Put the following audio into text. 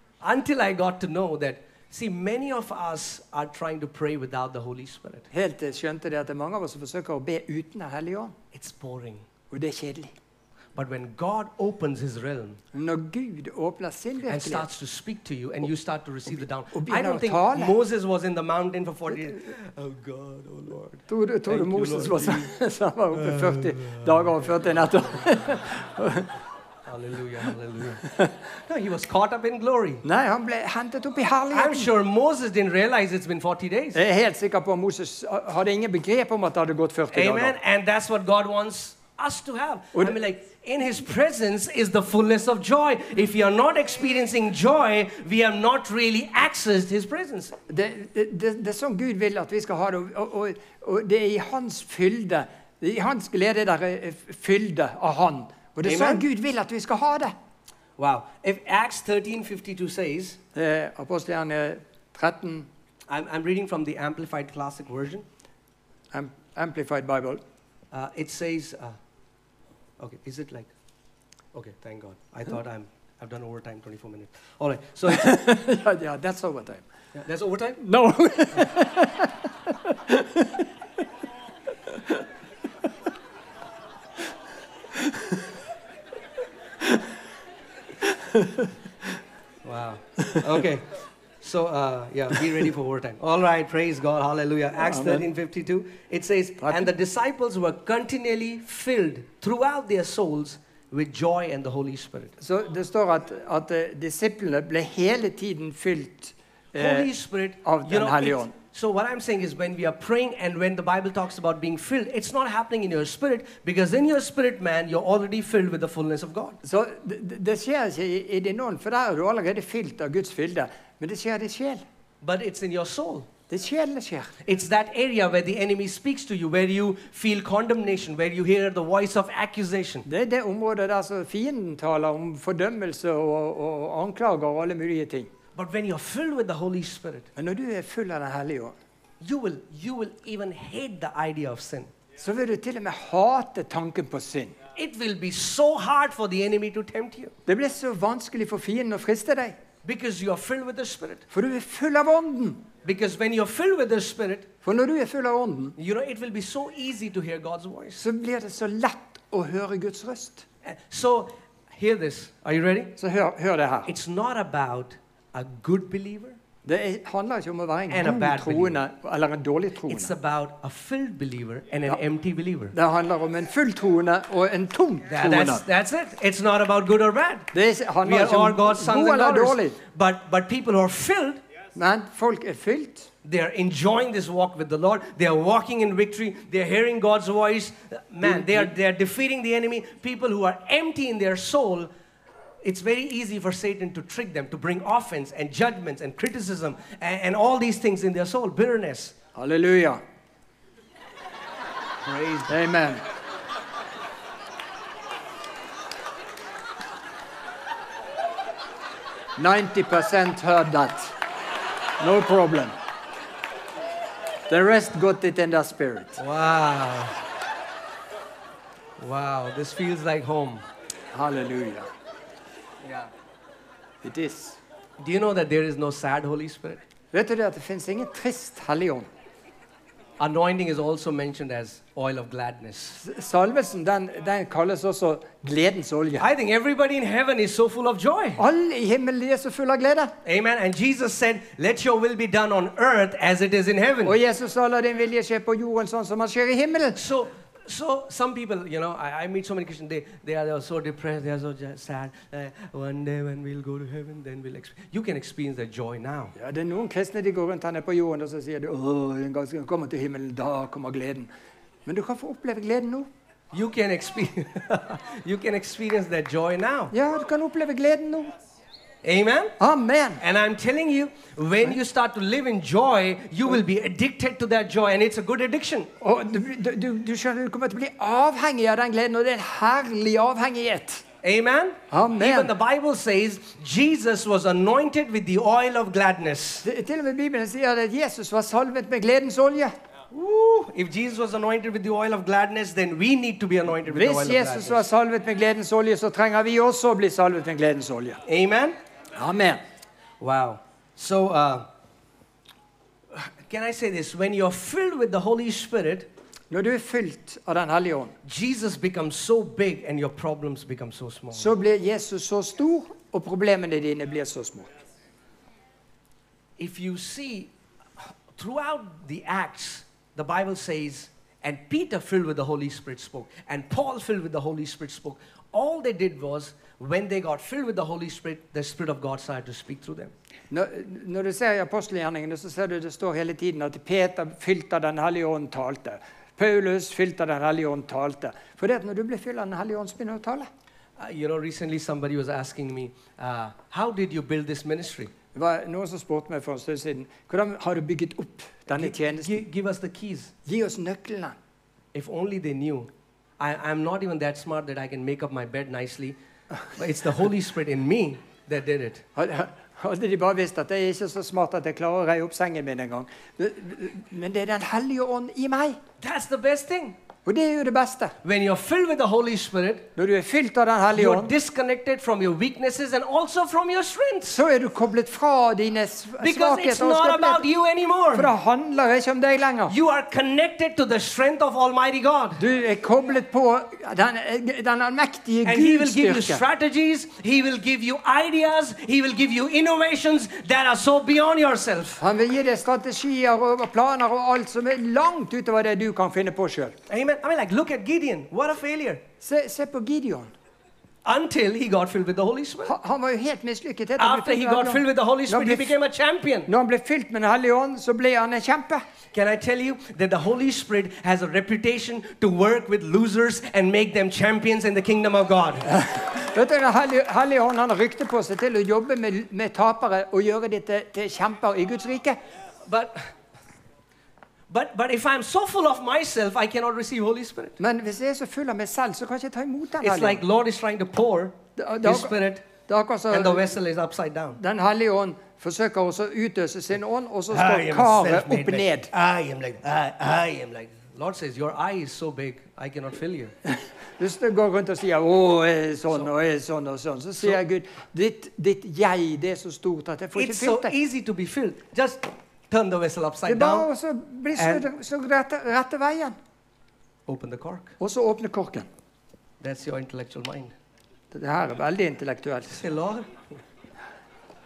Until I got to know that, see, many of us are trying to pray without the Holy Spirit. Helt til jeg skjønte det at det er mange av oss som forsøker å be uten Den hellige ånd. It's boring. Og det er kjedelig. But when God opens his realm Når Gud åpner sin and virkelighet starts to speak to you and you start to receive the down, Obi- I don't think Obi- Moses was in the mountain for 40 days. Oh God, oh Lord. Tror du, tror du Thank you, Moses var, Lord. så- så han var oppe 40 dager og 40 netter? Hallelujah, hallelujah. no, he was caught up in glory. Nei, han ble hentet opp i I'm herligheten. sure Moses didn't realize it's been 40 days. Jeg er helt sikker på at Moses hadde ingen begrep om at det hadde gått 40 Amen. dager. And that's what God wants us to have. I Und- mean, like, in His presence is the fullness of joy. If you are not experiencing joy, we have not really accessed His presence. Det, det, det, det er sånn Gud vil at vi skal ha det. Og, og, og det er i hans fylde. I hans glede der er eh, fylde av han. Og det er Amen. sånn Gud vil at vi skal ha det. Wow. If Acts 13:52 says, Eh, Apostelgjerne 13, I'm, I'm reading from the Amplified Classic Version. Am- Amplified Bible. Uh, it says, uh, okay, is it like, okay, thank God. I thought I'm, I've done overtime, 24 minutes. All right, so it's, ja, ja, that's over time. yeah, there's overtime? No. Wow. Okay. So uh, yeah, be ready for overtime. All right, praise God, hallelujah. Acts Amen. thirteen fifty two. It says, Pardon? and the disciples were continually filled throughout their souls with joy and the Holy Spirit. Så det står at, at eh, disiplene ble hele tiden fylt eh, Holy Spirit. of you the know, Holy it's- One. So what I'm saying is, when we are praying and when the Bible talks about being filled, it's not happening in your spirit because in your spirit, man, you're already filled with the fullness of God. Så det, det- det skjer ikke i, i din ånd, for der er du allerede fylt av Guds fylde. Men det skjer i sjel. But it's in your soul. Det er sjel det skjer. It's that area where the enemy speaks to you, where you feel condemnation, where you hear the voice of accusation. Det er det området der som fienden taler om fordømmelse og, og anklager og alle mulige ting. But when you're filled with the Holy Spirit, Men når du er full av Den hellige ånd, you will, you will even hate the idea of sin. så vil du til og med hate tanken på synd. It will be so hard for the enemy to tempt you Det blir så vanskelig for fienden å friste deg, because you are filled with the Spirit. for du er full av ånden. Because when you're filled with the Spirit, For når du er full av ånden, you know, it will be so easy to hear God's voice. så blir det så lett å høre Guds røst. Uh, So, hear this. Are you ready? Så hør, hør det her. It's not about a good believer, Det er, handler ikke om å være And a en god bad troende eller en dårlig it's troende. about a filled believer and an empty believer. Det handler om en full troende og en tom Tha- that's, troende. that's it. It's not about good or bad. Det er ikke- We handler are ikke all om God's sons god and eller daughters. dårlig, But, but people who are filled, men folk er fylt. They are enjoying this walk with the Lord. They are walking in victory. They are hearing God's voice. Man, they are, they are defeating the enemy. People who are empty in their soul, it's very easy for Satan to trick them, to bring offense and judgments and criticism and, and all these things in their soul, bitterness. Halleluja. Praise Amen. Ninety percent heard that. No problem. The rest got it in their spirit. Wow. Wow, this feels like home. Hallelujah. Yeah. It is. Do you know that there is no sad Holy Spirit? Vet du det at det fins ingen trist helligånd? Anointing is also mentioned as oil of gladness. S- Salvelsen den, den kalles også gledens olje. I think everybody in heaven is so full of joy. Alle i himmelen de er så fulle av glede. Amen. And Jesus said, Let your will be done on earth as it is in heaven. Og Jesus sa la din vilje skje på jorden sånn som han skjer i himmelen. So, so some people, you know, I, I meet so many Christians, they, they, are, they are so depressed, they are so ju- sad. Uh, one day when we'll go to heaven, then we'll experience. You can experience that joy now. Ja, det er noen kristne de går rundt her nede på jorden og så sier de, «Åh, en gang skal jeg komme til himmelen, da kommer gleden. Men du kan få oppleve gleden nå. You can experience, you can experience that joy now. Ja, du kan oppleve gleden nå. Amen. Amen. And I'm telling you, when you start to live in joy, you will be addicted to that joy, and it's a good addiction. Og du, du, du, du skjønner, du kommer til å bli avhengig av den gleden, og det er en herlig avhengighet. Amen. Amen. Even the Bible says Jesus was anointed with the oil of gladness. Det, til og med Bibelen sier at Jesus var salvet med gledens olje. Woo! If Jesus was anointed with the oil of gladness, then we need to be anointed with the Hvis oil Jesus of var gladness. salvet med gledens olje, så trenger vi også å bli salvet med gledens olje. Amen. Amen. Wow. So, uh, can I say this? When you're filled with the Holy Spirit, Når du er fylt av Den hellige ånd, Jesus becomes so big and your problems become so small. så blir Jesus så stor, og problemene dine blir så små. If you see throughout the Acts, the Bible says, and Peter filled with the Holy Spirit spoke, and Paul filled with the Holy Spirit spoke. All they did was when they got filled with the Holy Spirit, the Spirit of God started to speak through them. Når, når du ser i apostelgjerningene, så ser du det står hele tiden at Peter, fylt av Den hellige ånd, talte. Paulus, fylt av Den hellige ånd, talte. For det at når du blir fylt av Den hellige ånd, så begynner du å tale. Uh, you know, recently somebody was asking me, uh, How did you build this ministry? Det var noen som spurte meg for en stund siden hvordan har du bygget opp denne tjenesten. Gi- give us the keys. Gi oss nøklene. If only they knew. I, I'm not even that smart that I can make up my bed nicely. But it's the Holy Spirit in me that did it. Hadde hadde de bare visst at jeg er ikke så smart at jeg klarer å reie opp sengen min engang. Men det er Den hellige ånd i meg. That's the best thing. Og det er jo det beste. When you're filled with the Holy Spirit, Når du er fylt av Den hellige you're ånd, disconnected from your weaknesses and also from your strengths. så er du koblet fra dine sv- Because it's svakheter. og not skrøpeligheter. about you For det anymore. handler ikke om deg lenger. You are connected to the strength of Almighty God. Du er koblet på den, den allmektige And he will Guds give you styrke. strategies, he will give you ideas, he will give you innovations that are so beyond yourself. Han vil gi deg strategier og planer og alt som er langt utover det du kan finne på sjøl. Amen. I mean, like, look at Gideon. What a failure. Se, se på Gideon. Until he got filled with the Holy Spirit. Ha- Han var jo helt mislykket. etter å After bli he fylt med got filled Den with the Holy Spirit, he Lovely. became a champion. Når han ble fylt med Den hellige ånd, så ble han en kjempe. Can I tell you that the Holy Spirit has a reputation to work with losers and make them champions in the kingdom of God? Vet du, Den hellige, hellige ånd han rykte på seg til å jobbe med, med tapere og gjøre dem til, til kjemper i Guds rike. But but but if I'm so full of myself, I cannot receive Holy Spirit. Men hvis jeg er så full av meg selv, så kan jeg ikke ta imot Den It's hellige like Lord is trying to pour Da- da- his spirit ånd. Det er akkurat and the som vessel is upside down. Den hellige ånd forsøker også å utøse sin ånd, og så I står am karet self-made opp man. ned. I am like, I, I am like. Lord says, your eye is so big, I cannot fill you. Hvis du går rundt og sier 'Å, jeg er sånn og jeg er sånn', og sånn, så sier Gud ditt, 'Ditt jeg, det er så stort at jeg får It's ikke so fylt det'. easy to be filled. Just turn the vessel Det upside er bare down, å så bli snudd så rette, rette veien. open the cork. Og så åpne korken. That's your intellectual mind. Det her er veldig intellektuelt. Say, Lord,